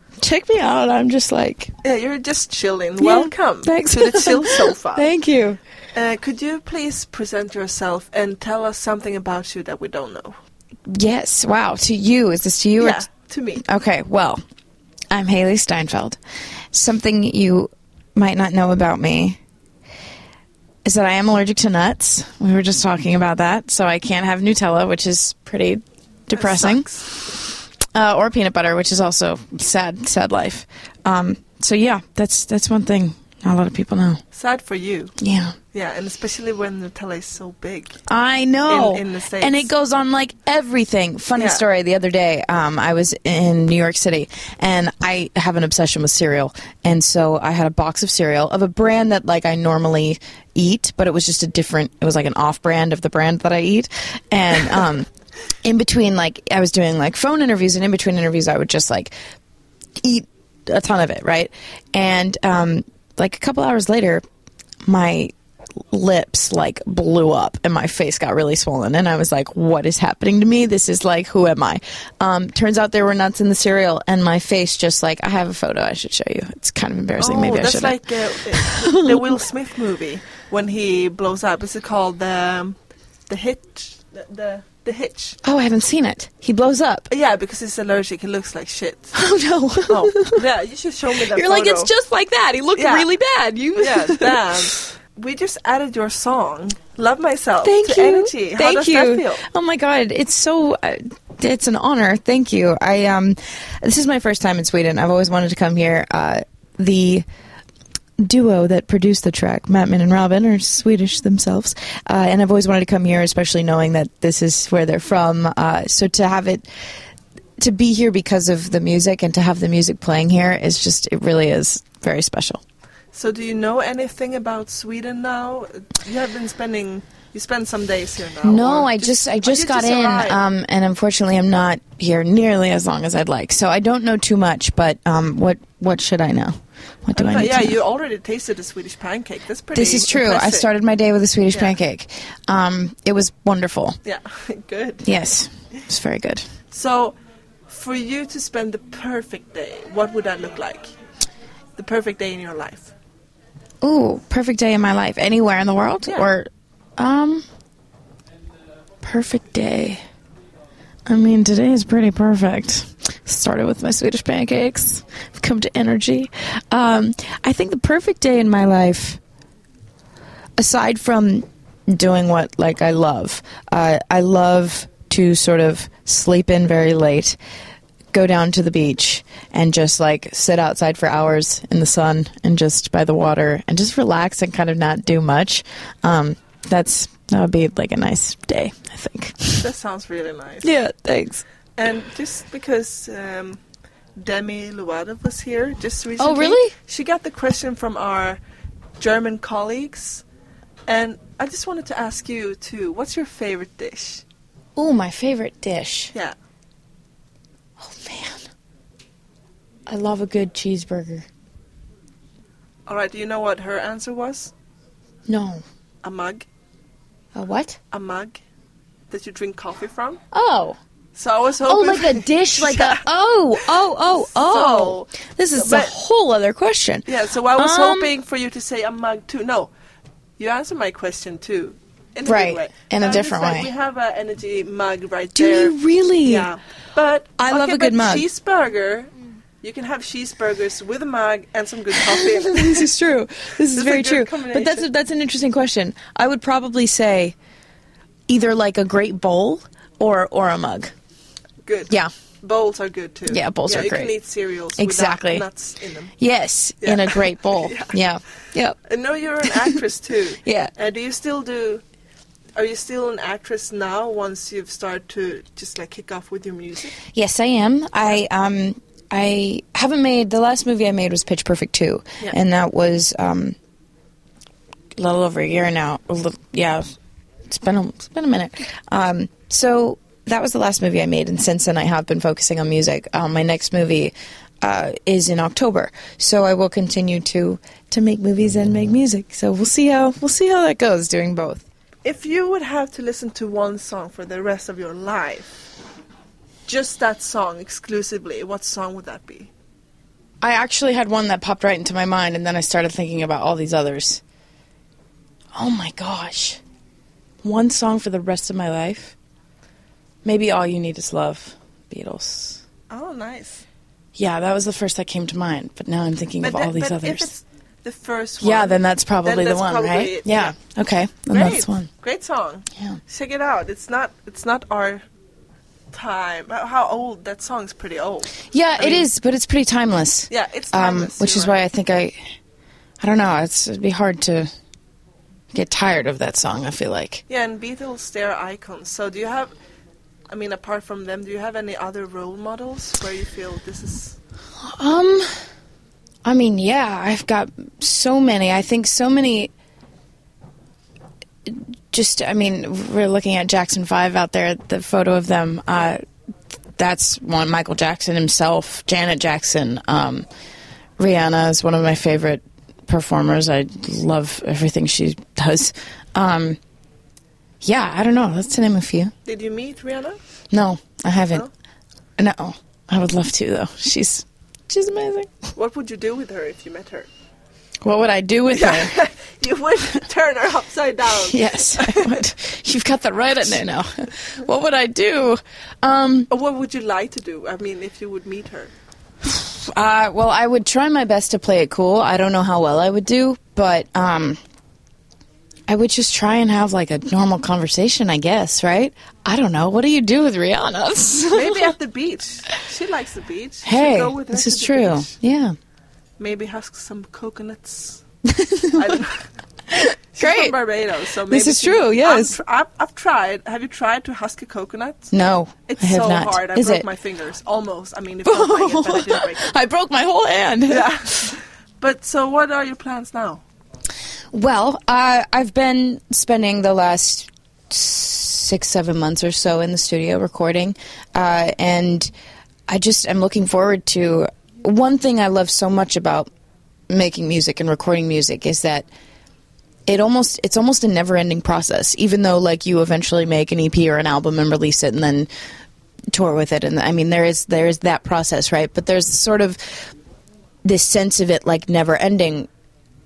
Check me out. I'm just like, Yeah, you're just chilling. Welcome thanks. to the chill sofa. thank you. Uh, could you please present yourself and tell us something about you that we don't know? Yes. Wow. To you. Is this to you? Yeah, Or to me. Okay, well, I'm Haley Steinfeld. Something you might not know about me is that I am allergic to nuts. We were just talking about that, so I can't have Nutella, which is pretty depressing, Sucks. uh, or peanut butter, which is also sad, sad life. Um, so yeah, that's that's one thing not a lot of people know. Sad for you. Yeah. Yeah, and especially when Nutella is so big. I know. In- in the States. And it goes on like everything. Funny Yeah. story. The other day, um, I was in New York City and I have an obsession with cereal. And so I had a box of cereal of a brand that like I normally eat, but it was just a different, it was like an off brand of the brand that I eat. And, um, in between like I was doing like phone interviews and in between interviews I would just like eat a ton of it, right? And um like a couple hours later my lips like blew up and my face got really swollen and I was like what is happening to me? This is like who am I? Um turns out there were nuts in the cereal and my face just like I have a photo I should show you. It's kind of embarrassing. oh, Maybe I that's should like uh, the- the Will Smith movie when he blows up. Is it called the the hitch? The, the the hitch. Oh, I haven't seen it. He blows up. Yeah, because he's allergic. He looks like shit. Oh no. Oh, yeah. You should show me that. You're like photo. it's just like that. He looked Yeah. really bad. You yeah. Damn. We just added your song, "Love Myself," Thank to you. Energy. How Thank does you. that feel? Oh my god, it's so uh, it's an honor. Thank you. I um this is my first time in Sweden. I've always wanted to come here. Uh the duo that produced the track, Mattman and Robin, are Swedish themselves, uh, and I've always wanted to come here, especially knowing that this is where they're from. Uh, so to have it, to be here because of the music, and to have the music playing here is just it really is very special. So, do you know anything about Sweden now? You have been spending. You spend some days here now. No, or I just oh, I just you got in, arrived. um, and unfortunately, I'm not here nearly as long as I'd like. So I don't know too much. But um, what what should I know? What do I But need? yeah, to know? you already tasted the Swedish pancake. That's pretty. This is true. I impressive. started my day with a Swedish Yeah. pancake. Um, it was wonderful. Yeah, good. Yes, it's very good. So, for you to spend the perfect day, what would that look like? The perfect day in your life. Ooh, perfect day in my life. Anywhere in the world, Yeah. or um, perfect day. I mean, today is pretty perfect. Started with my Swedish pancakes. I've come to energy. Um, I think the perfect day in my life, aside from doing what like I love, uh, I love to sort of sleep in very late, go down to the beach, and just like sit outside for hours in the sun and just by the water and just relax and kind of not do much. Um, that's that would be like a nice day, I think. That sounds really nice. Yeah, thanks. And just because um, Demi Lovato was here just recently, Oh, really? She got the question from our German colleagues, and I just wanted to ask you too. What's your favorite dish? Ooh, my favorite dish. Yeah, Oh man. I love a good cheeseburger. all right. Do you know what her answer was? No. A mug, A what? a mug that you drink coffee from. Oh. So I was Oh, hoping. like a dish, like Yeah. a oh, oh, oh, oh. So- this is but- a whole other question. Yeah, so I was Um, hoping for you to say a mug too. No, you answer my question too. In a Right, good way. in a I'm just different like, way. We have an energy mug right Do there. you really? Yeah, but I love okay, a good but mug. Cheeseburger. You can have cheeseburgers with a mug and some good coffee. this is true. This is It's a very good true. But combination. that's a, that's an interesting question. I would probably say either like a great bowl or or a mug. good. Yeah. Bowls are good too. Yeah, bowls are you great. can eat cereals Exactly. without nuts in them. Yes, Yeah. in a great bowl. Yeah. yeah. Yeah. I know you're an actress too. Yeah. Uh, do you still do? Are you still an actress now? Once you've started to just like kick off with your music. Yes, I am. I um I haven't made the last movie I made was Pitch Perfect two, Yeah. and that was um a little over a year now. A little, yeah, it's been a, it's been a minute. Um, so that was the last movie I made, and since then I have been focusing on music. Um, my next movie uh, is in October, so I will continue to to make movies and make music. So we'll see how we'll see how that goes doing both. If you would have to listen to one song for the rest of your life, just that song exclusively, what song would that be? I actually had one that popped right into my mind, and then I started thinking about all these others. Oh my gosh. One song for the rest of my life? Maybe All You Need Is Love, Beatles. Oh, nice. Yeah, that was the first that came to mind, but now I'm thinking of that- all these but if others. it's the first one. Yeah, then that's probably that's the one, probably right? it, yeah. Okay. Then Great. that's one. Great song. Yeah. Check it out. It's not it's not our time. How- How old that song's pretty old. Yeah, it mean- is, but it's pretty timeless. Yeah, it's Um, timeless, which you're is right. why I think I, I don't know. It's, it'd be hard to get tired of that song. I feel like. Yeah, and Beatles, they're icons. So do you have, I mean, apart from them, do you have any other role models where you feel this is. Um, I mean, yeah, I've got so many. I think so many. Just, I mean, we're looking at Jackson Five out there. The photo of them. Uh, that's one. Michael Jackson himself, Janet Jackson. Um, Rihanna is one of my favorite performers. I love everything she does. Um, yeah, I don't know. That's to name a few. Did you meet Rihanna? No, I haven't. No, I would love to though. She's she's amazing. What would you do with her if you met her? What would I do with her? You would turn her upside down. yes, I would. You've got that right in there now. What would I do? Um, Or what would you like to do? I mean, if you would meet her. uh, well, I would try my best to play it cool. I don't know how well I would do, but um, I would just try and have like a normal conversation, I guess, right? I don't know. What do you do with Rihanna? Maybe at the beach. She likes the beach. You should hey, go with her this to is the true. beach. Yeah. Maybe husk some coconuts. I don't know. She's from Great. Barbados, so maybe This is she- true, I've yes. tr- I've, I've tried. Have you tried to husk a coconut? No, It's I have so not. hard. I is broke it? my fingers almost. I mean, if not break it, but I did break it. I broke my whole hand. Yeah. But so, what are your plans now? Well, uh, I've been spending the last six, seven months or so in the studio recording, uh, and I just am looking forward to one thing I love so much about making music and recording music is that it almost it's almost a never ending process. Even though like you eventually make an EP or an album and release it, and then tour with it, and I mean there is there is that process, right? But there's sort of this sense of it like never ending